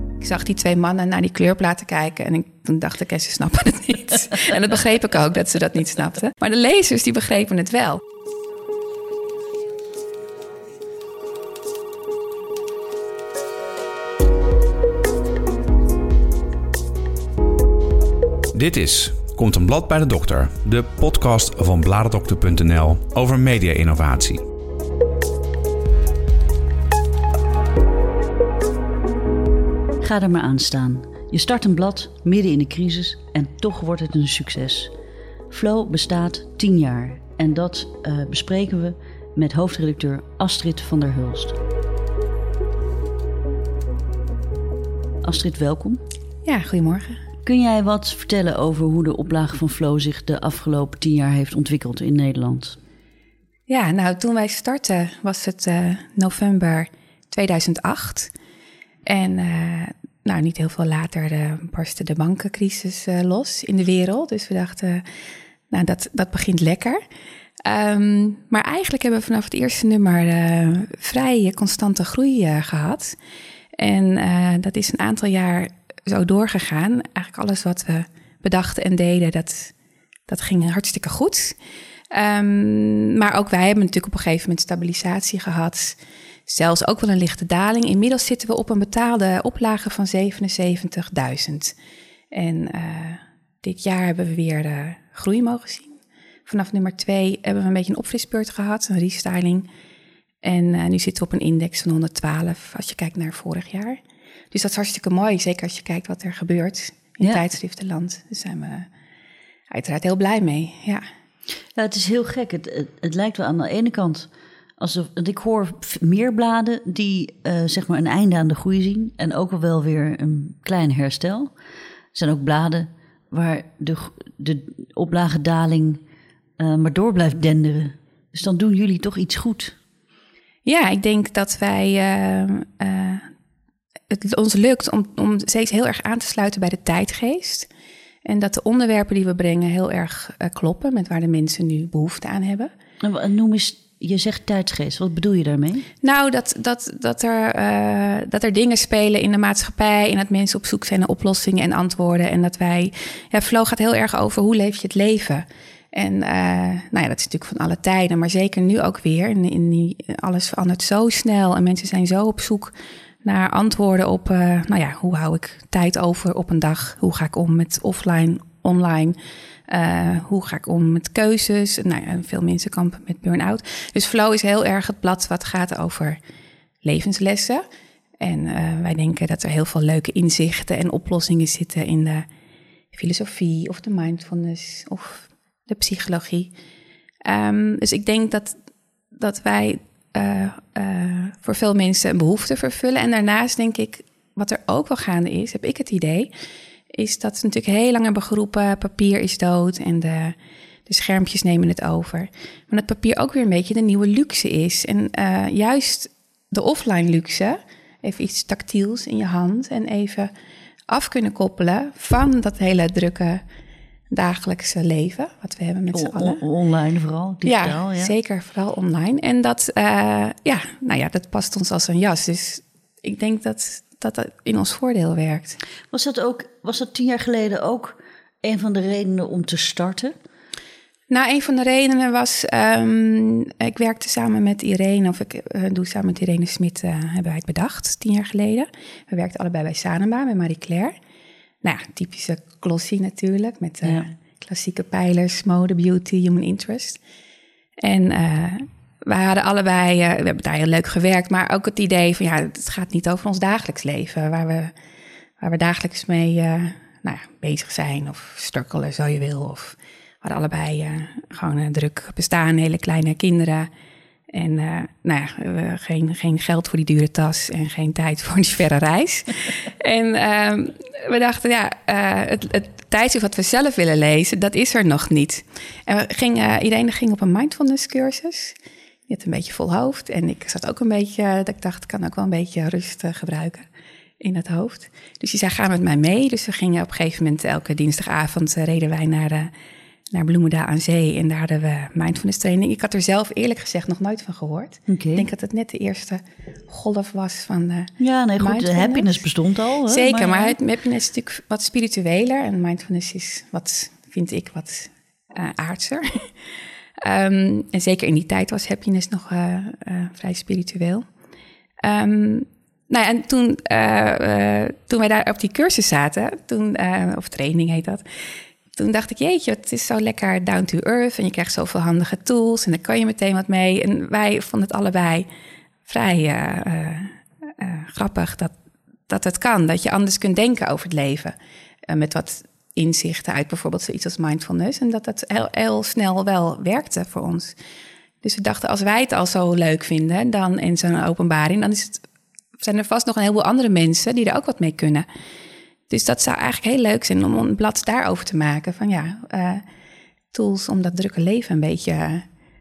Ik zag die twee mannen naar die kleurplaten kijken en ik, toen dacht ik, ze snappen het niet. en dat begreep ik ook, dat ze dat niet snapten. Maar de lezers, die begrepen het wel. Dit is Komt een blad bij de dokter, de podcast van bladerdokter.nl over media-innovatie. Ga er maar aan staan. Je start een blad midden in de crisis en toch wordt het een succes. Flow bestaat 10 jaar en dat uh, bespreken we met hoofdredacteur Astrid van der Hulst. Astrid, welkom. Ja, goedemorgen. Kun jij wat vertellen over hoe de oplage van Flow zich de afgelopen tien jaar heeft ontwikkeld in Nederland? Ja, nou, toen wij startten was het uh, november 2008. En uh, nou, niet heel veel later uh, barstte de bankencrisis los in de wereld. Dus we dachten, nou, dat, dat begint lekker. Um, maar eigenlijk hebben we vanaf het eerste nummer vrij constante groei gehad. En dat is een aantal jaar zo doorgegaan. Eigenlijk alles wat we bedachten en deden, dat, dat ging hartstikke goed. Um, maar ook wij hebben natuurlijk op een gegeven moment stabilisatie gehad. Zelfs ook wel een lichte daling. Inmiddels zitten we op een betaalde oplage van 77.000. En uh, dit jaar hebben we weer groei mogen zien. Vanaf nummer 2 hebben we een beetje een opfrisbeurt gehad, een restyling. En uh, nu zitten we op een index van 112 als je kijkt naar vorig jaar. Dus dat is hartstikke mooi, zeker als je kijkt wat er gebeurt in ja. tijdschriftenland. Daar zijn we uiteraard heel blij mee, ja. Nou, het is heel gek. Het, het, lijkt wel aan de ene kant alsof... Ik hoor meer bladen die uh, zeg maar een einde aan de groei zien... en ook wel weer een klein herstel. Er zijn ook bladen waar de, de oplagedaling uh, maar door blijft denderen. Dus dan doen jullie toch iets goed. Ja, ik denk dat wij uh, het ons lukt om, om steeds heel erg aan te sluiten bij de tijdgeest. En dat de onderwerpen die we brengen heel erg kloppen met waar de mensen nu behoefte aan hebben. En noem eens, je zegt tijdsgeest, wat bedoel je daarmee? Nou, dat, dat, dat, er, uh, dat er dingen spelen in de maatschappij en dat mensen op zoek zijn naar oplossingen en antwoorden. En dat wij, ja, Flow gaat heel erg over hoe leef je het leven. En uh, nou ja, dat is natuurlijk van alle tijden, maar zeker nu ook weer. In, in die, alles verandert zo snel en mensen zijn zo op zoek naar antwoorden op, uh, nou ja, hoe hou ik tijd over op een dag? Hoe ga ik om met offline, online? Uh, hoe ga ik om met keuzes? Nou veel mensen kampen met burn-out. Dus Flow is heel erg het blad wat gaat over levenslessen. En uh, wij denken dat er heel veel leuke inzichten en oplossingen zitten in de filosofie of de mindfulness of de psychologie. Um, dus ik denk dat, dat wij uh, voor veel mensen een behoefte vervullen. En daarnaast denk ik, wat er ook wel gaande is, heb ik het idee, is dat ze natuurlijk heel lang hebben geroepen: papier is dood en de, de schermpjes nemen het over. Maar dat papier ook weer een beetje de nieuwe luxe is. En uh, juist de offline luxe, even iets tactiels in je hand en even af kunnen koppelen van dat hele drukke dagelijkse leven, wat we hebben met z'n allen. online vooral, digitaal. Ja, ja, zeker, vooral online. En dat, uh, ja, nou ja, dat past ons als een jas. Dus ik denk dat dat in ons voordeel werkt. Was dat ook, was dat tien jaar geleden ook een van de redenen om te starten? Nou, een van de redenen was, um, ik werkte samen met Irene, of ik uh, doe samen met Irene Smit, uh, hebben wij het bedacht, tien jaar geleden. We werkten allebei bij Sanema, bij Marie Claire nou ja, typische glossy natuurlijk, met uh, ja. klassieke pijlers, mode, beauty, human interest. En wij hadden allebei, uh, we hebben daar heel leuk gewerkt, maar ook het idee van ja, het gaat niet over ons dagelijks leven, waar we, waar we dagelijks mee nou ja, bezig zijn of strukkelen, zo je wil. Of we hadden allebei gewoon een druk bestaan, hele kleine kinderen. En nou ja, geen, geen geld voor die dure tas en geen tijd voor die verre reis. en uh, we dachten, ja, het, het tijdschrift wat we zelf willen lezen, dat is er nog niet. En we gingen, iedereen ging op een mindfulness cursus. Had een beetje vol hoofd. En ik zat ook een beetje, dat ik dacht, ik kan ook wel een beetje rust gebruiken in het hoofd. Dus die zei, ga met mij mee. Dus we gingen op een gegeven moment elke dinsdagavond reden wij naar naar Bloemendaal aan Zee. En daar hadden we mindfulness training. Ik had er zelf eerlijk gezegd nog nooit van gehoord. Ik denk dat het net de eerste golf was van de Ja, nee, goed. De happiness bestond al. Hè? Zeker, maar, het happiness is natuurlijk wat spiritueler. En mindfulness is wat, vind ik, wat eh, aardser. Ehm, en zeker in die tijd was happiness nog eh, eh, vrij spiritueel. Ehm, nou ja, en toen, eh, toen wij daar op die cursus zaten, toen, of training heet dat, toen dacht ik, jeetje, het is zo lekker down to earth en je krijgt zoveel handige tools en daar kan je meteen wat mee. En wij vonden het allebei vrij grappig dat, dat het kan, dat je anders kunt denken over het leven. Met wat inzichten uit bijvoorbeeld zoiets als mindfulness. En dat dat heel, snel wel werkte voor ons. Dus we dachten, als wij het al zo leuk vinden dan in zo'n openbaring, dan is het, zijn er vast nog een heleboel andere mensen die er ook wat mee kunnen. Dus dat zou eigenlijk heel leuk zijn om een blad daarover te maken. Van ja, eh, tools om dat drukke leven een beetje